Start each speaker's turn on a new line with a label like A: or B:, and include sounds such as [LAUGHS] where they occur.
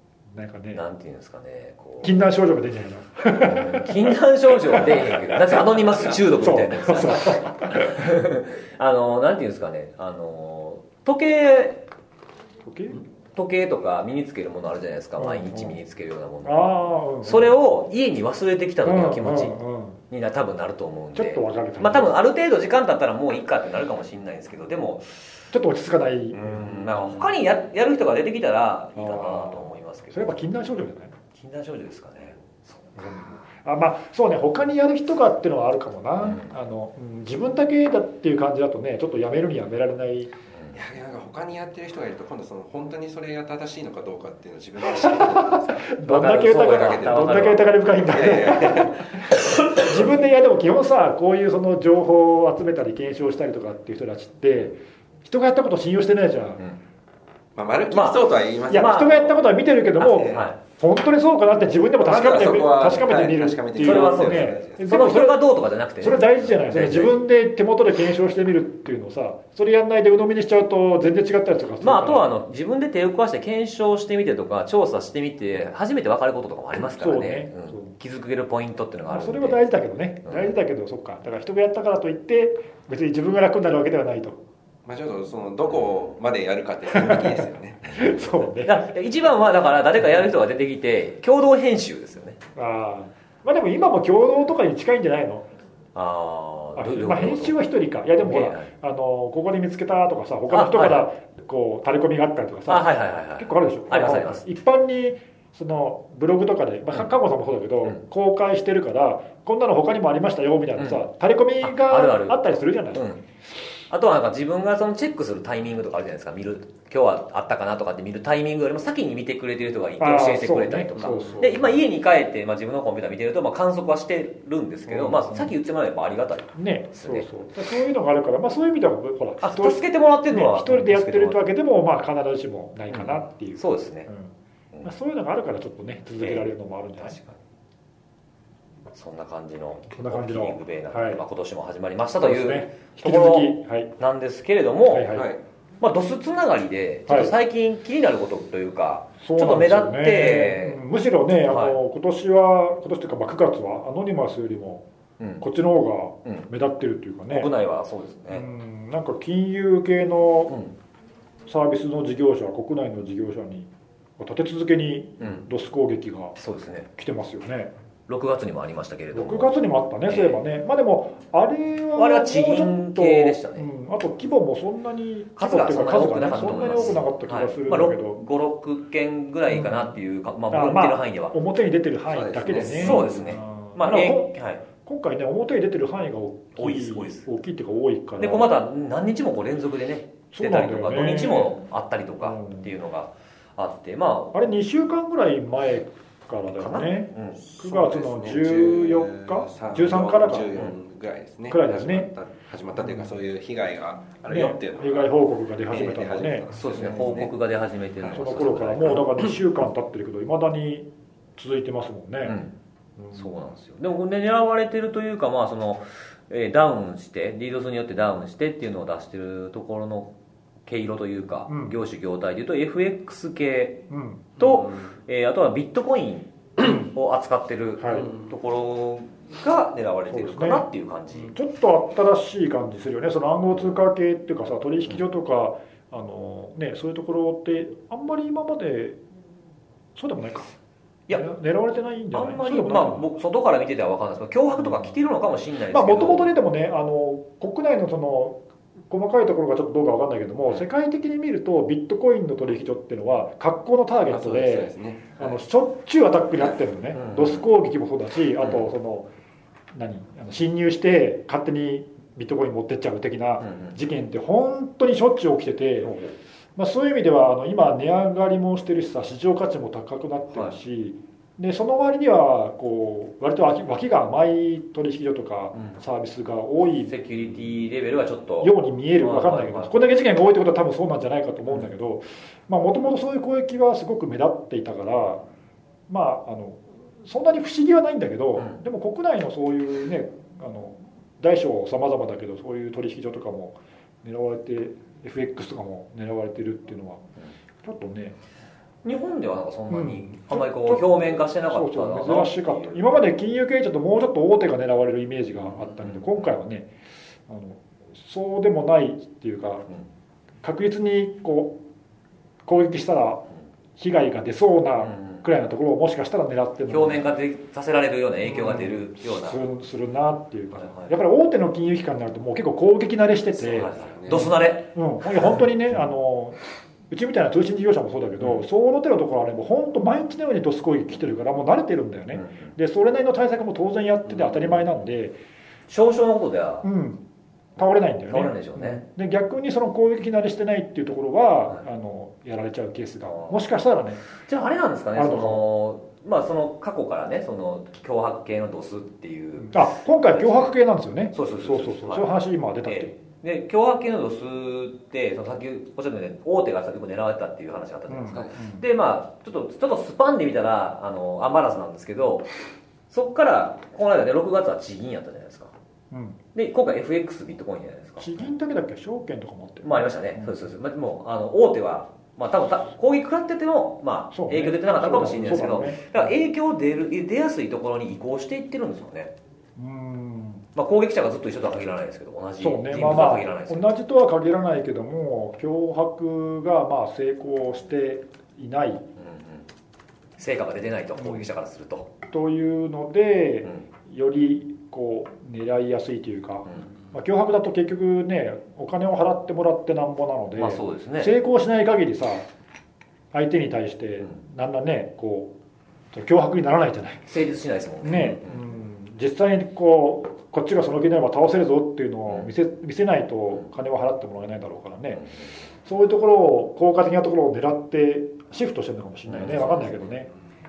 A: なんか
B: う
A: ね
B: なんていうんですかねこう
A: 禁断症状が出ちゃうの
B: 禁断症状は出えへんけど、なぜアノニマス中毒みたいなやつ [LAUGHS] あの、なんていうんですかね、あの、時計、
A: 時計
B: 時計とか身につけるものあるじゃないですか、毎日身につけるようなもの。
A: ああ、うん
B: それを家に忘れてきた時の気持ち
A: うんうんうん
B: にな、多分なると思うん
A: ちょっ
B: で
A: と。わかる
B: まあ多分ある程度時間経ったらもういいかってなるかもしれないですけど、でも、
A: ちょっと落ち着かない、
B: うん、なんか他にややる人が出てきたらいいかなと思いますけ
A: それやっ
B: ど
A: ぱ。禁断症状じゃない
B: 禁断症状ですかね。
A: あまあそうね他にやる人かっていうのはあるかもな、
B: うん
A: あのうん自分だけだっていう感じだとねちょっとやめるにやめられない
C: いやいやなんか他にやってる人がいると今度その本当にそれが正しいのかどうかっていうのを自分で知る
A: どんだけ
B: わ
A: 疑い
B: かる
A: どんだけ疑い深いんだ
C: い
A: [LAUGHS]
C: やいやいや
A: 自分でいやでも基本さこういうその情報を集めたり検証したりとかっていう人たちって人がやったことを信用してないじゃん、
B: うん
C: まあ丸っきりそうとは言いま
A: い
C: せ
A: や、
C: んが、
B: まあ
A: 人がやったことは見てるけども、
C: あ
B: は
A: 本当にそうかなって自分でも確かめてみ
C: まあそ
A: 確
C: こ
A: か
C: は
A: めてみる
C: は
A: っ
C: い
A: ていう
C: 確かめて
B: みるそれはそう
A: ね
B: い。
A: で
B: その
A: もそ
B: そ
A: れ
B: れがどうとかじゃなくてね。
A: それ大事じゃないそれ
B: 大事
A: 自分で手元で検証してみるっていうのをさそれやんないで鵜呑みにしちゃうと全然違ったやつとかするから
B: まあ、あとはあの自分で手を動かして検証してみてとか調査してみて初めて分かることとかもありますからね
A: そうね
B: うん
A: そ
B: 気づけるポイントっていうのがあ
A: まあ
B: るん
A: そ
B: で
A: れは大事だけどね、
B: うん
A: 大事だけどそっかだから人がやったからといって別に自分が楽になるわけではないと [LAUGHS]
C: まあちょっとそのどこまでやるかって線引きですよね
A: そうね
B: だから一番はだから誰かやる人が出てきて共同編集ですよね
A: あーまあでも今も共同とかに近いんじゃないの
B: あ
A: あ
B: あどういう
A: ま
B: こ
A: あ、
B: と
A: 編集は一人かいやでもほら、
B: ねはい
A: あのここで見つけたとかさ他の人か
B: あ
A: らこうタレコミがあったりとかさ、
B: あはいはいはいはい
A: 結構あるでしょ
B: ありますあります
A: の一般にそのブログとかで、まあ、
B: うん
A: かんこさんもそうだけど、
B: うん
A: 公開してるからこんなの他にもありましたよみたいなさ、タレコミ
B: ああるあ
A: が
B: る
A: あったりするじゃない
B: うんあとはなんか自分がそのチェックするタイミングとかあるじゃないですか見る今日はあったかなとかって見るタイミングよりも先に見てくれてる人がいて
A: あー
B: 教えてくれたりとか、
A: そうねそうそう
B: で今家に帰って、まあ、自分のコンピューター見てると、まあ、観測はしてるんですけど、
A: うん
B: まあ、さっき言ってもらえばありがたい
A: ね
B: そ
A: そうう
B: ね
A: そうだからそういうのがあるから、まあ、そういう意味ではほら
B: あ
A: 一人
B: 助けてもらってる
A: ね
B: のは
A: 一人でやってる
B: は
A: わけでも、まあ、必ずしもないかなっていう、
B: そうですね
A: うんまあ、そういうのがあるからちょっとね続けられるのもあるんじゃない、
B: 確かにそんな感じの
A: そんな感じの
B: オープニングベイなんで
A: はい
B: まあ、今年も始まりましたとい
A: そう
B: う
A: ですね引
B: と
A: き
B: こ
A: 続
B: ろ
A: きはい
B: なんですけれども、
A: はいはい
C: はい
B: まあ、ドスつながりで、ちょっと最近気になることというか、
A: そう
B: ちょっ
A: な
B: と
A: ん
B: 目
A: です
B: 立
A: よね
B: って、
A: うんむしろねあの、
B: は
A: 今年は今年というかまあ9月はアノニマスよりも
B: うん
A: こっちの方
B: うん
A: が目立ってるというかね、
B: 国内はそうです
A: う
B: ね。
A: んなんか金融系
B: う
A: の
B: ん
A: サービスの事業者国内の事業者に立て続けに
B: うん、
A: ロス攻撃が
B: そうですね、
A: 来てますよね
B: 6月にもありましたけれども、
A: 6月にもあったね、そういえばねまあでもあれは
B: あれは地銀系でしたね
A: もうちょっとうんあと規模もそんなに
B: 数が
A: 規
B: そん
A: 模
B: なに
A: っていう
B: 多
A: かそ
B: くなかったと
A: ん
B: 思
A: な
B: い
A: に多
B: ます。
A: くなかった気がするんだけど、
B: はいまあ、5、6件ぐらいかなっていうか、まあ、僕
A: あ
B: の見てる範囲では。
A: 表に出てる範囲だけでね
B: そうですね
A: うん
B: まあ、
A: だからこ
B: えはい、
A: 今回ね表に出てる範囲が大きい
B: 多いです多いです
A: 大きいっていうか多いから
B: でこうまた何日もこう連続でね
A: そう
B: 出
A: な
B: た
A: ん
B: り
A: だ
B: と
A: よ
B: か、
A: ね
B: 土日もあったりとか
A: うん
B: っていうのがあってま
A: あれ2週間ぐらい前からだよね
B: あ、うん、
A: 9月の14日、13からか、
C: 14ぐらいですね
A: くらいですね
C: 始まった始まったというかそういう被害があるよ
A: ね
C: っていうのが
A: 被害報告が出始めたのが
C: ええ出始め
A: ね
C: た、
B: そうですね報告が出始めてる
C: はい
A: その頃からもうだから2週間経ってるけど、いまだに続いてますもん
B: う
A: ね。
B: ん、そうなんですよでもこれ狙われてるというかまあその、えーダウンしてリードスによってダウンしてっていうのを出してるところの毛色というか、
A: うん
B: 業種業態でいうと FX 系
A: うん
B: と、
C: うん
B: えーあとはビットコインを扱ってる
A: はい
B: ところが狙われてるかなっていう感じ、
A: ちょっと新しい感じするよね、その暗号通貨系っていうかさ、取引所とか、あのね、そういうところって、あんまり今まで、そうでもないか、
B: いや
A: 狙われてないんじゃ
B: あ
A: ない
B: んま
A: そう
B: り、
A: でも
B: ま
A: ない
B: あ、僕外から見てては分かんないですけど脅迫とか来てるのかもしれないですけ
A: まあ
B: ど
A: もともとねでもねあの国内のその細かいところがちょっとどうかわかんないけども世界的に見るとビットコインの取引所っていうのは格好のターゲ
C: あ
A: ッ
C: そ
A: ト
C: うですそうで
A: です
C: ね
A: あ
C: はい
A: のしょっちゅうアタックになってるのね
B: うん
A: ロス攻撃もそうだしあ
B: う
A: と
B: ん
A: その何あの侵入して勝手にビットコイン持ってっちゃう的な
B: うんうん
A: 事件って本当にしょっちゅう起きてて、まあ、そういう意味ではあの今値上がりもしてるしさ市場価値も高くなってるし、でその割にはこう割と脇脇が甘い取引所とか
B: う
A: サービスが多い
B: セキュリティレベルはちょっと
A: ように見える、
B: うん
A: わかんないけ
B: はい
A: ど、
B: はい
A: これだけ事件が多いってことは、多分そうなんじゃないかと思うんだけど、もともとそういう攻撃はすごく目立っていたから、まあ、あのそんなに不思議はないんだけど、
B: うん
A: でも国内のそういうね、あの大小さまざまだけど、そういう取引所とかも狙われて、FX とかも狙われてるっていうのは、ちょっとね、
B: 日本ではなんかそんなに
A: うん
B: あんまりこ
A: ちょっ
B: う
A: と
B: 表面化してなか
A: そ
B: っ
A: う
B: たな
A: そう珍しかった、今まで金融系ちょっともうちょっと大手が狙われるイメージがあったんで、
B: うん
A: 今回はね、あのそうでもないっていうか、
B: う
A: 確実にこう攻撃したら被害が出そうなんくらいのところをもしかしたら狙ってる
B: うん
A: の
B: 表面化でさせられるような影響が出るような、
A: するするなっていうか、
B: はいはい
A: やっぱり大手の金融機関になるともう結構攻撃慣れして
C: そう
A: て
C: なんですよね
B: ドスなれ、
A: うん、いや本当にねあのうちみたいな通信事業者もそうだけど、その手のところはねもう本当毎日のようにドス攻撃来てるからもう慣れてるんだよ
B: う
A: ね、
B: ん
A: でそれなりの対策も当然やってて当たり前なんで、
B: 少々のことでは
A: うん、倒れないんだよね
B: 倒れないでしょうね
A: で逆にその攻撃慣れしてないっていうところは、
B: はい
A: あのやられちゃうケースが
B: あー
A: もしかしたらね
B: じゃああれなんですかね
A: ある
B: そ
A: のか
B: のまあその過去からねその脅迫系のドスっていう、
A: あ今回脅迫系なんですよね
B: そうそう
A: そ
B: そうう
A: そうそう、
B: はい
A: そういう話今出たって、
B: ええで脅迫系のドスってそのさっきおっしゃったように大手が先ほど狙われたっていう話があったじゃないですか、
C: はい
B: でまあちょっとちょっとスパンで見たらあのアンバランスなんですけどそっからこの間ね6月は地銀やったじゃないですか
A: うんうん
B: で今回 FX ビットコインじゃないですか
A: 地銀だけだっけ証券とかもあって
B: まあありましたね、そうですそうですまあでもあの大手はまあ多分た攻撃食らってても、まあ、
A: そうね
B: 影響出てなかったのかもしれないですけど
A: そう
B: だ,、
A: だね
B: から影響出る出やすいところに移行していってるんですよね、
A: うん
B: まあ、攻撃者がずっと一緒とは限らないですけど同じ人
A: そう
B: 物
A: ね
B: と
A: まあま
B: は限らない
A: あ
B: ですけど、
A: 同じとは限らないけども脅迫がまあ成功していない
B: うんうん成果が出てないと攻撃者からすると、
A: というの
B: う
A: で
B: ん、
A: よりこう狙いやすいというか、
B: う
A: まあ、脅迫だと結局ねお金を払ってもらってなんぼなので、
B: んまあそうですね
A: 成功しない限りさ相手に対して
B: うん
A: なんだねこう脅迫にならないじゃない
B: 成立しないですもんね
A: ね、
B: うん
A: 実際にこうこっちがその気になれば倒せるぞっていうのを見せ見せないと金は払ってもらえないだろうからね、そういうところを効果的なところを狙ってシフトしてるのかもしれないね、
B: うん
A: わかんないけどね、